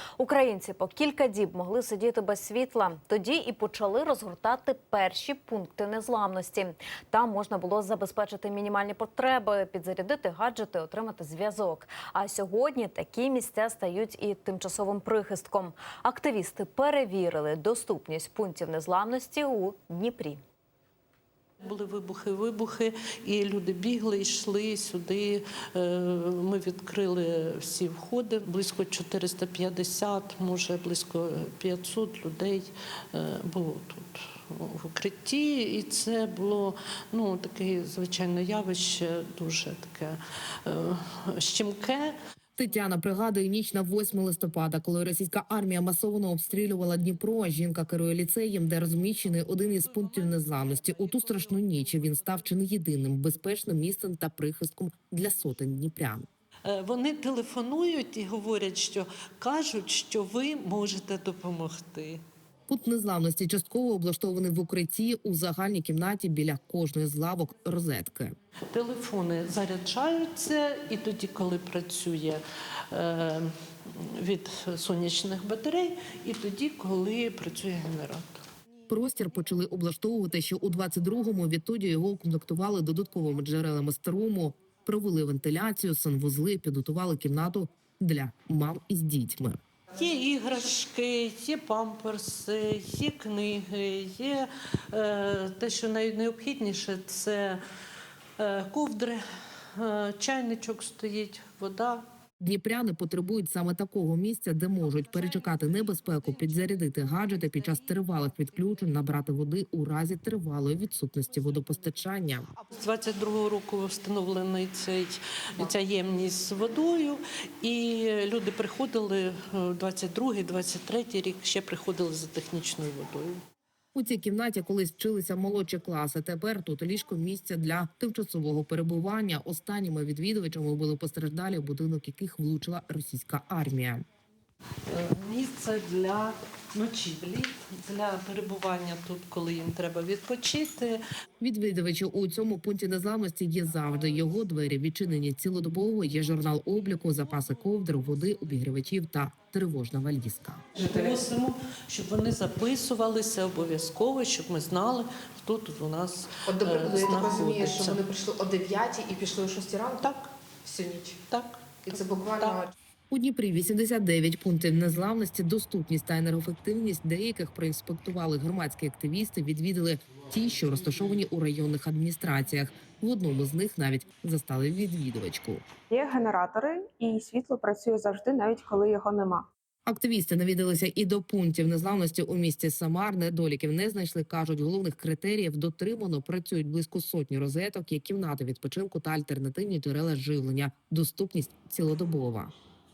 Українці по кілька діб могли сидіти без світла. Тоді і почали розгортати перші пункти незламності. Там можна було забезпечити мінімальні потреби, підзарядити гаджети, отримати зв'язок. А сьогодні такі місця стають і тимчасовим прихистком. Активісти перевірили доступність пунктів незламності у Дніпрі. Були вибухи, вибухи, і люди бігли, йшли сюди. Е, Ми відкрили всі входи. Близько 450, може близько 500 людей е, було тут в укритті, і це було ну таке звичайне явище, дуже таке е, щемке. Тетяна пригадує ніч на 8 листопада, коли російська армія масово обстрілювала Дніпро. Жінка керує ліцеєм, де розміщений один із пунктів незламності. У ту страшну ніч він став чи не єдиним безпечним місцем та прихистком для сотень дніпрян. Е, Вони телефонують і говорять, що кажуть, що ви можете допомогти. Пункт незламності частково облаштований в укритті у загальній кімнаті біля кожної з лавок розетки. Телефони заряджаються, і тоді, коли працює е, від сонячних батарей, і тоді, коли працює генератор. Простір почали облаштовувати ще у 22-му. Відтоді його укомплектували додатковими джерелами струму, провели вентиляцію, санвузли, підготували кімнату для мам із дітьми. Є іграшки, є памперси, є книги, є е, те, що найнеобхідніше, це е, ковдри, е, чайничок стоїть, вода. Дніпряни потребують саме такого місця, де можуть перечекати небезпеку, підзарядити гаджети під час тривалих відключень, набрати води у разі тривалої відсутності водопостачання. З 22-го року встановлений цей ця ємність з водою, і люди приходили е, 22-й, 23-й рік ще приходили за технічною водою. У цій кімнаті колись вчилися молодші класи. Тепер тут ліжко місця для тимчасового перебування. Останніми відвідувачами були постраждалі, будинок яких влучила російська армія. Е, Місце для ночівлі, для перебування тут, коли їм треба відпочити. Відвідувачі у цьому пункті незламності є завжди. Його двері відчинені цілодобово. Є журнал обліку, запаси ковдр, води, обігрівачів та тривожна валізка. Просимо, щоб вони записувалися обов'язково, щоб ми знали, хто тут у нас От добре, е, я так розумію, що знаходиться. вони прийшли о 9 і пішли о 6 ранку Так, всю ніч. так. І це буквально Так. У Дніпрі 89 пунктів незламності, доступність та енергоефективність деяких проінспектували громадські активісти. Відвідали ті, що розташовані у районних адміністраціях. В одному з них навіть застали відвідувачку. Є генератори, і світло працює завжди, навіть коли його нема. Активісти навідалися і до пунктів незламності у місті Самар. Недоліків не знайшли. кажуть, головних критеріїв дотримано. Працюють близько сотні розеток, є кімнати відпочинку та альтернативні джерела живлення. Доступність цілодобова.